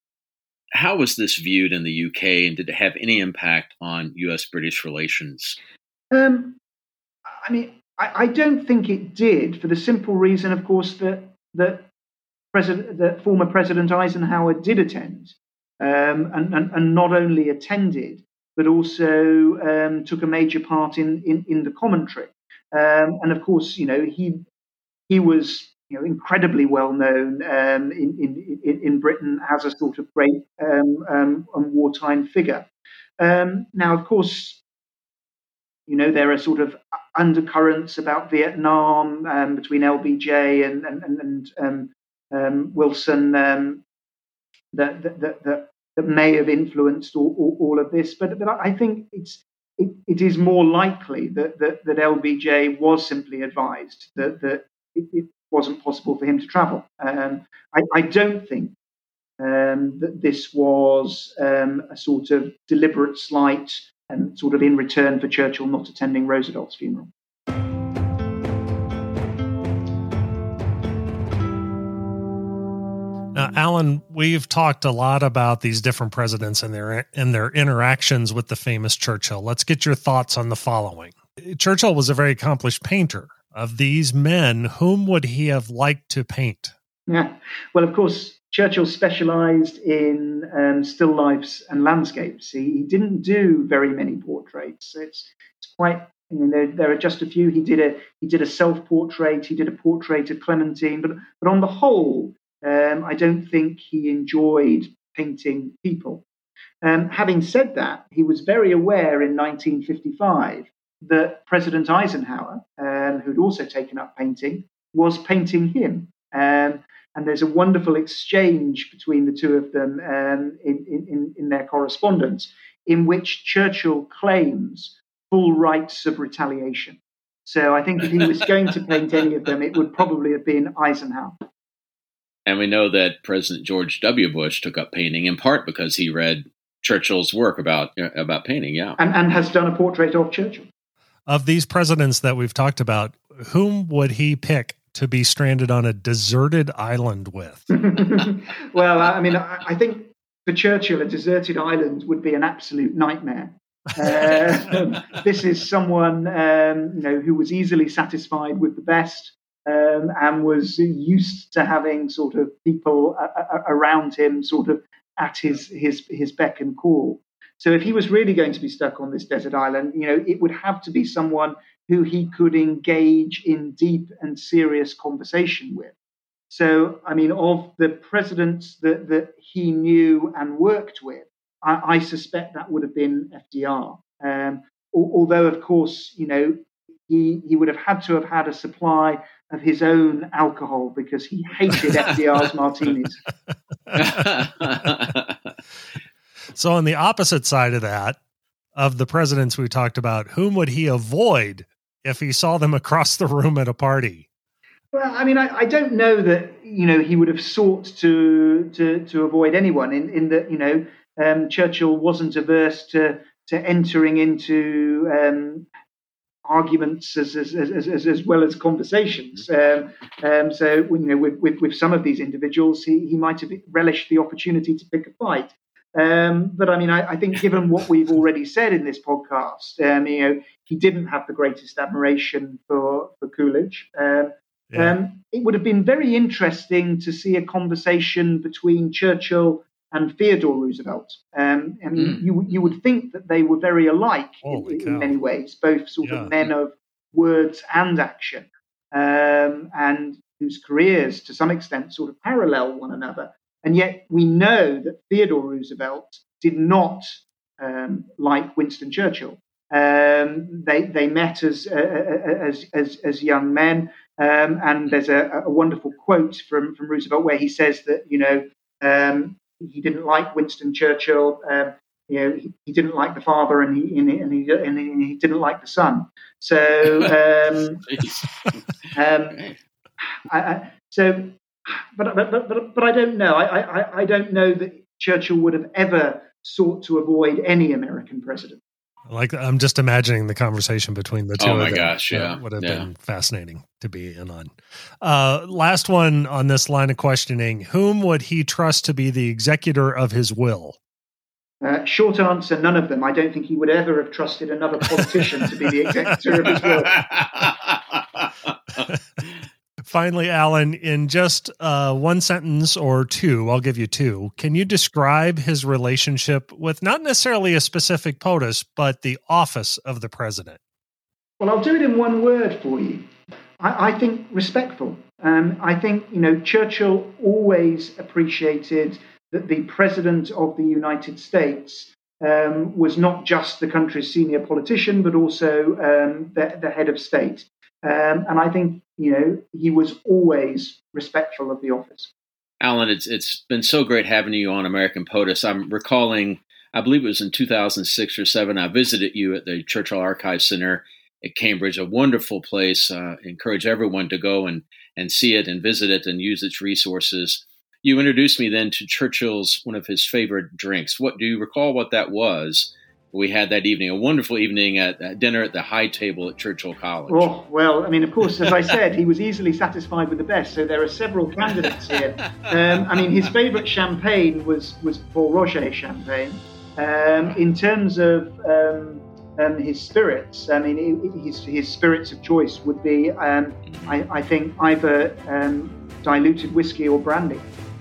How was this viewed in the UK, and did it have any impact on U.S. British relations? Um, I mean, I, I, don't think it did, for the simple reason, of course, that that, President, that former President Eisenhower did attend, um, and, and, and, not only attended, but also um, took a major part in in, in the commentary. Um, and of course, you know, he he was you know incredibly well known um, in, in in Britain as a sort of great um, um, wartime figure. now, of course, you know, there are sort of undercurrents about Vietnam um, between LBJ and and, and um, um, Wilson um, that, that, that, that, may have influenced all, all, all, of this. But but I think it's it, it is more likely that, that, that LBJ was simply advised that that it, it wasn't possible for him to travel. Um, I, I, don't think um, that this was a sort of deliberate slight and sort of in return for Churchill not attending Roosevelt's funeral. Now, Allen, we've talked a lot about these different presidents and their and their interactions with the famous Churchill. Let's get your thoughts on the following. Churchill was a very accomplished painter. Of these men, whom would he have liked to paint? Yeah. Well, of course, Churchill specialized in um, still lifes and landscapes. He, he, didn't do very many portraits. It's, it's quite you know, there, there, are just a few. He did a he did a self portrait. He did a portrait of Clementine. But but on the whole, um, I don't think he enjoyed painting people. Um, having said that, he was very aware in 1955 that President Eisenhower, um, who'd also taken up painting, was painting him. Um, and there's a wonderful exchange between the two of them um, in, in, in their correspondence, in which Churchill claims full rights of retaliation. So I think if he was going to paint any of them, it would probably have been Eisenhower. And we know that President George W. Bush took up painting in part because he read Churchill's work about uh, about painting. Yeah, and, and has done a portrait of Churchill. Of these presidents that we've talked about, whom would he pick to be stranded on a deserted island with? well, I mean, I think for Churchill, a deserted island would be an absolute nightmare. Uh, this is someone um, you know who was easily satisfied with the best um, and was used to having sort of people a- a- around him, sort of at his his his beck and call. So if he was really going to be stuck on this desert island, you know, it would have to be someone who he could engage in deep and serious conversation with. So, I mean, of the presidents that, that he knew and worked with, I, I suspect that would have been FDR. Um, although, of course, you know, he, he would have had to have had a supply of his own alcohol because he hated FDR's martinis. so, on the opposite side of that, of the presidents we talked about, whom would he avoid if he saw them across the room at a party? Well, I mean, I, I don't know that you know he would have sought to to to avoid anyone. In in that you know um, Churchill wasn't averse to to entering into um, arguments as as, as, as, as, well as conversations. Um, um, so you know, with, with, with some of these individuals, he, he might have relished the opportunity to pick a fight. Um, but I mean, I, I, think given what we've already said in this podcast, um, you know, he didn't have the greatest admiration for for Coolidge. Um, yeah. Um, it would have been very interesting to see a conversation between Churchill and Theodore Roosevelt. Um, I mean, mm. you you would think that they were very alike in, in, many ways, both sort yeah. of men of words and action, um, and whose careers, to some extent, sort of parallel one another. And yet, we know that Theodore Roosevelt did not um, like Winston Churchill. Um, they they met as uh, as, as, as young men, um, and there's a, a, wonderful quote from from Roosevelt where he says that you know um, he didn't like Winston Churchill. Um, you know, he, he, didn't like the father, and he and he, and he, and he didn't like the son. So, um, um, I, I, so, but, but but but I don't know. I, I I don't know that Churchill would have ever sought to avoid any American president. Like I'm just imagining the conversation between the two. Oh my them. gosh, yeah, would have yeah. been fascinating to be in on. Uh, last one on this line of questioning: Whom would he trust to be the executor of his will? Uh, short answer: None of them. I don't think he would ever have trusted another politician to be the executor of his will. Finally, Allen, in just uh, one sentence or two, I'll give you two. Can you describe his relationship with not necessarily a specific POTUS, but the office of the president? Well, I'll do it in one word for you. I, I think respectful. Um, I think, you know, Churchill always appreciated that the president of the United States um, was not just the country's senior politician, but also um, the, the, head of state. Um, and I think you know he was always respectful of the office. Allen, it's it's been so great having you on American POTUS. I'm recalling, I believe it was in 2006 or seven. I visited you at the Churchill Archive Center at Cambridge, a wonderful place. Uh, encourage everyone to go and and see it and visit it and use its resources. You introduced me then to Churchill's one of his favorite drinks. What do you recall what that was? We had that evening, a wonderful evening at, at dinner at the high table at Churchill College. Oh, well, I mean, of course, as I said, he was easily satisfied with the best, so there are several candidates here. Um, I mean, his favourite champagne was, was Pol Roger champagne. Um, in terms of um, um his spirits, I mean, his, his spirits of choice would be, um, I, I, think, either um, diluted whiskey or brandy.